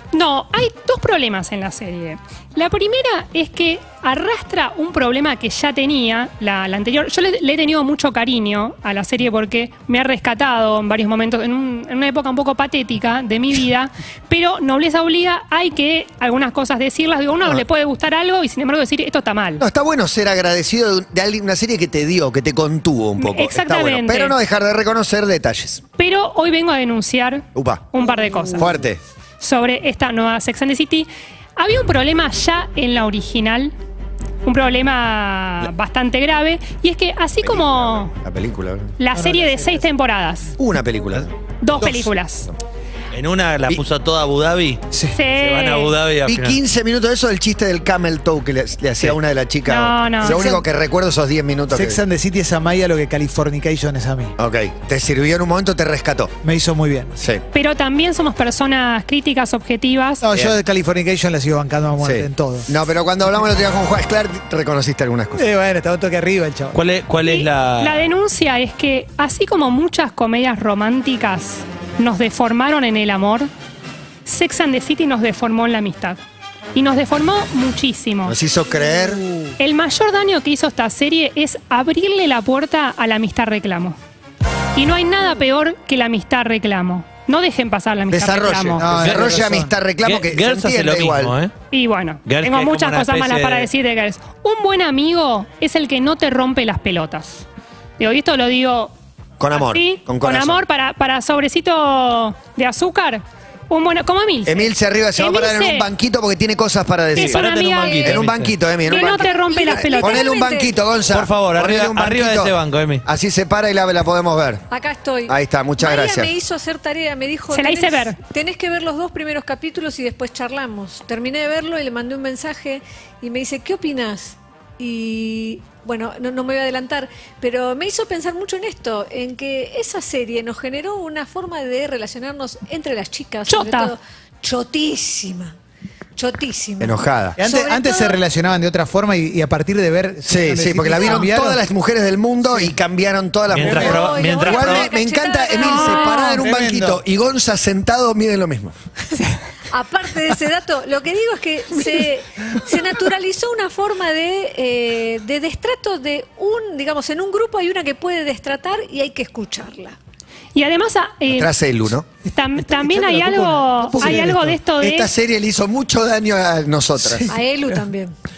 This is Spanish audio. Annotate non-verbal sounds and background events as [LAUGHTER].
No, hay dos problemas en la serie. La primera es que arrastra un problema que ya tenía, la, la anterior. Yo le, le he tenido mucho cariño a la serie porque me ha rescatado en varios momentos, en, un- en una época un poco patética de mi [LAUGHS] vida, pero nobleza obliga, hay que algunas cosas decirlas. Digo, a Ah. uno le puede gustar algo y sin embargo decir, esto está mal. No, está bueno ser agradecido de un- de alguien- una serie que te dio, que te contuvo un poco. Está bueno, Exactamente. pero no dejar de reconocer detalles. Pero hoy vengo a denunciar Upa. un par de cosas. Fuerte. sobre esta nueva Sex and the City. Había un problema ya en la original, un problema bastante grave, y es que así como La película. ¿verdad? la serie de seis temporadas, Una película. dos películas. En una la Y- puso a toda Abu Dhabi. Sí. Se Eh, van a Abu Dhabi a Vi final. 15 minutos de eso del chiste del camel toe que le, le hacía Sí. una de las chicas. No, no. Lo único que recuerdo esos 10 minutos. que Sex and the City es a Maya lo que Californication es a mí. Ok, te sirvió en un momento, te rescató. Me hizo muy bien. Sí. Pero también somos personas críticas, objetivas. No, yo Bien. de Californication la sigo bancando a muerte sí. en todo. No, pero cuando hablamos el otro día con Juan Esclar, reconociste algunas cosas. Eh, bueno, está un toque arriba el chavo. ¿Cuál es, cuál es Y la, denuncia es que, así como muchas comedias románticas nos deformaron en el amor, Sex and the City nos deformó en la amistad. Y nos deformó muchísimo. Nos hizo creer. uh, El mayor daño que hizo esta serie es abrirle la puerta a la amistad reclamo. Y no hay nada peor que la amistad reclamo. No dejen pasar la amistad Desarrolle. No, reclamo. desarrolle tiene razón. amistad reclamo que Ge- se Girls hace entiende lo mismo, igual. ¿eh? Y bueno, Girls, que tengo es como muchas una cosas malas especie para de- decir de Girls. Un buen amigo es el que no te rompe las pelotas. Digo, y esto lo digo Con amor. así, con, con, corazón. amor para, para sobrecito de azúcar. Un buen, como Emil. Emilce arriba se va a parar en Emilce. un banquito porque tiene cosas para decir. Es una Parate en un amiga banquito. que- En un Emilce. banquito, Emi. en un Que no banquito. te rompe las pelotas. Ponele un Literalmente. banquito, Gonza. Por favor, Ponele arriba- arriba de ese banco, Emi. Así se para y la, la podemos ver. Acá estoy. Ahí está, muchas Mayra gracias. me hizo hacer tarea, me dijo. Se la hice "Tenés- ver". Tenés que ver los dos primeros capítulos y después charlamos. Terminé de verlo y le mandé un mensaje y me dice, ¿qué opinás? Y bueno, no, no me voy a adelantar, pero me hizo pensar mucho en esto, en que esa serie nos generó una forma de relacionarnos entre las chicas. sobre Chota. todo. Chotísima. Chotísima. Enojada. Antes, Sobre antes todo- se relacionaban de otra forma y, y a partir de ver. Sex Sí, and the sí, City porque la vieron cambiaron. todas las mujeres del mundo y cambiaron todas las Mientras mujeres. proba- Ay, mientras ahora Igual me, proba- la me encanta cachetada. Emil separada en un Tremendo. banquito y Gonza sentado miden lo mismo. Aparte de ese dato, lo que digo es que se, se naturalizó una forma de, eh, de destrato de un, digamos, en un grupo hay una que puede destratar y hay que escucharla. Y además, ah, eh, Tras el uno. tam- también hay escuchando la cúpula. algo, No puedo hay creer algo esto. de esto ¿eh? de. Esta serie le hizo mucho daño a nosotras. A Elu también.